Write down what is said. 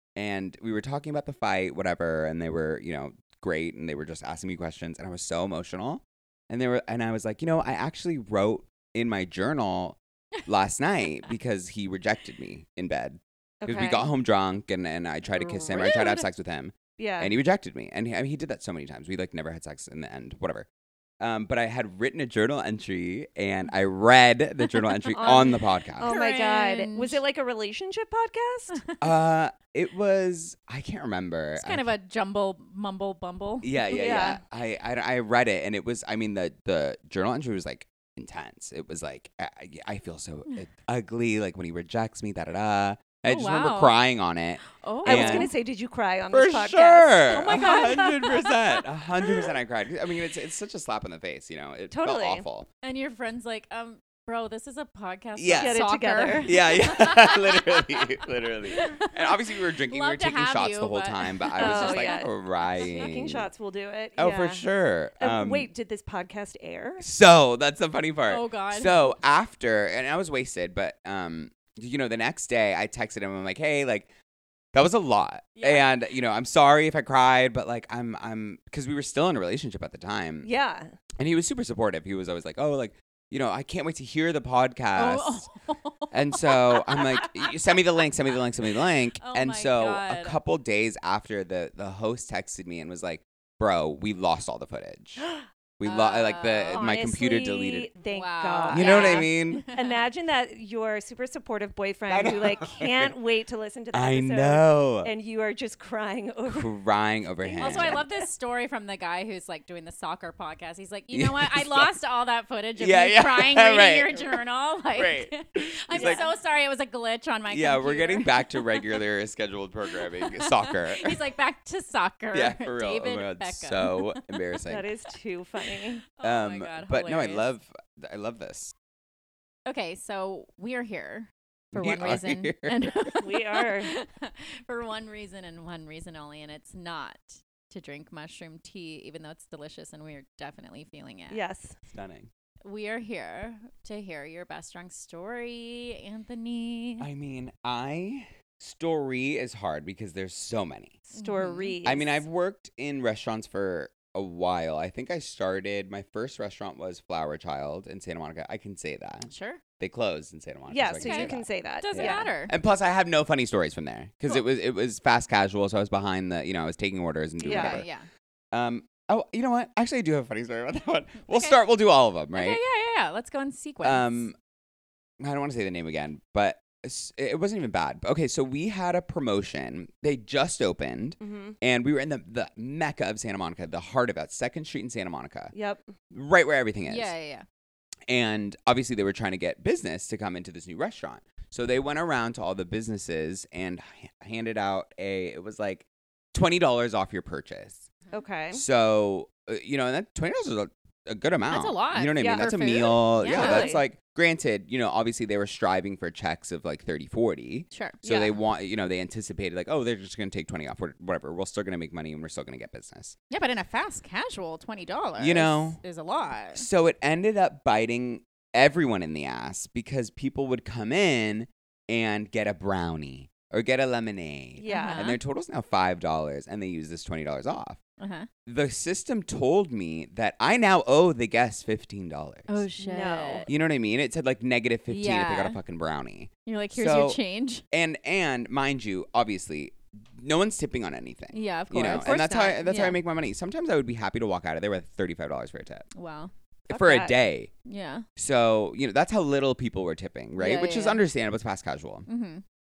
And we were talking about the fight, whatever. And they were, you know, great. And they were just asking me questions. And I was so emotional. And they were, and I was like, you know, I actually wrote in my journal last night because he rejected me in bed because we Okay. got home drunk and, and I tried to kiss him or I tried to have Rude. sex with him Yeah. and he rejected me and he, I mean, he did that so many times we like never had sex in the end whatever um, but I had written a journal entry and I read the journal entry on the podcast Oh my god. Was Cringe. it like a relationship podcast? uh, it was I can't remember it's kind I, of a jumble, mumble, bumble. yeah yeah yeah, Yeah. I, I I read it and it was I mean the the journal entry was like intense it was like I, I- I feel so ugly like when he rejects me da da da I Oh, just remember wow. crying on it Oh, I was And- gonna say, did you cry on For this podcast? sure. Oh my god. hundred percent, hundred percent. I cried. I mean, it's it's such a slap in the face. You know, it Totally. felt awful. and your friend's like, um, bro, this is a podcast. Yeah. about Get it soccer. together. Yeah, yeah, literally, literally. And obviously, we were drinking, we Love were to taking have shots you, the whole but- time, but I was Oh, just like yeah. crying. Fucking shots will do it. Oh, Yeah. for sure. Uh, Um, wait, did this podcast air? So that's the funny part. Oh, God. So after, and I was wasted, but um, you know, the next day I texted him. I'm like, hey, like. That was a lot, Yeah. and you know, I'm sorry if I cried, but like, I'm, I'm, because we were still in a relationship at the time, Yeah. and he was super supportive. He was always like, "Oh, like you know, I can't wait to hear the podcast." oh. And so I'm like, "You "Send me the link. Send me the link. Send me the link." Oh and my so a God. couple days after the the host texted me and was like, "Bro, we lost all the footage. We lost like the Oh. my computer Honestly, deleted." Thank Wow. God. You know what I Yeah. mean? Imagine that your super supportive boyfriend I who like know. can't wait to listen to the I episode know. and you are just crying over Crying over him. Also, I love this story from the guy who's like doing the soccer podcast. He's like, you know what? I Yes. lost all that footage of Yeah, you yeah. crying reading Right. your journal. Like, Right. I'm He's like- so sorry. It was a glitch on my. Yeah, we're computer. getting back to regular scheduled programming. Soccer. He's like back to soccer. yeah, for real. David oh my god, Beckham. so embarrassing. Um, That is too funny. oh my god. but no, I hilarious. love, I love this. Okay, so we are here for We one are reason. here. And We are. for one reason and one reason only, and it's not to drink mushroom tea, even though it's delicious and we are definitely feeling it. Yes. Stunning. We are here to hear your best drunk story, Anthony. I mean, I story is hard because there's so many. Stories. Mm-hmm. I mean, I've worked in restaurants for a while. I think I started my first restaurant was Flower Child in Santa Monica. I can say that. sure. They closed in Santa Monica. Yeah, I so say you that. can say that. Doesn't yeah. matter. And plus I have no funny stories from there cuz it was it was fast casual, so I was behind the, you know, I was taking orders and doing Yeah. Okay, whatever. yeah. Um Oh, you know what? Actually, I do have a funny story about that one. We'll Okay. start. We'll do all of them, right? Okay, yeah, yeah, yeah. Let's go in sequence. Um, I don't want to say the name again, but it's- it wasn't even bad. Okay, so we had a promotion. They just opened, Mm-hmm. and we were in the, the mecca of Santa Monica, the heart of it, Second Street in Santa Monica, Yep. right where everything yeah, is. yeah, yeah. And obviously, they were trying to get business to come into this new restaurant. So they went around to all the businesses and h- handed out a. It was like twenty dollars off your purchase. Okay. So uh, you know, and that twenty dollars is a a good amount. lot. You know what I Yeah, mean? That's for a food. meal. Yeah, Yeah. that's Totally. like, granted, you know, obviously they were striving for checks of like 30, 40. Sure. So Yeah. they want, you know, they anticipated like, oh, they're just going to take 20 off or whatever. We're still going to make money and we're still going to get business. Yeah, but in a fast casual, twenty dollars, You know. is a lot. So it ended up biting everyone in the ass because people would come in and get a brownie or get a lemonade. Yeah. And their total's now $5 and they use this $20 off. Uh-huh. The system told me that I now owe the guest $15. Oh shit! No. You know what I mean? It said like negative 15 if they got Yeah. a fucking brownie. You're like, here's your So- change. And and mind you, obviously, no one's tipping on anything. Yeah, of course. You know, Of course and that's how I, not. that's how Yeah. I make my money. Sometimes I would be happy to walk out of there with thirty-five dollars for a tip Wow. Fuck for that. a day. Yeah. So, you know, that's how little people were tipping, right? Yeah, Which yeah, is yeah. understandable. It's past casual. Mm-hmm.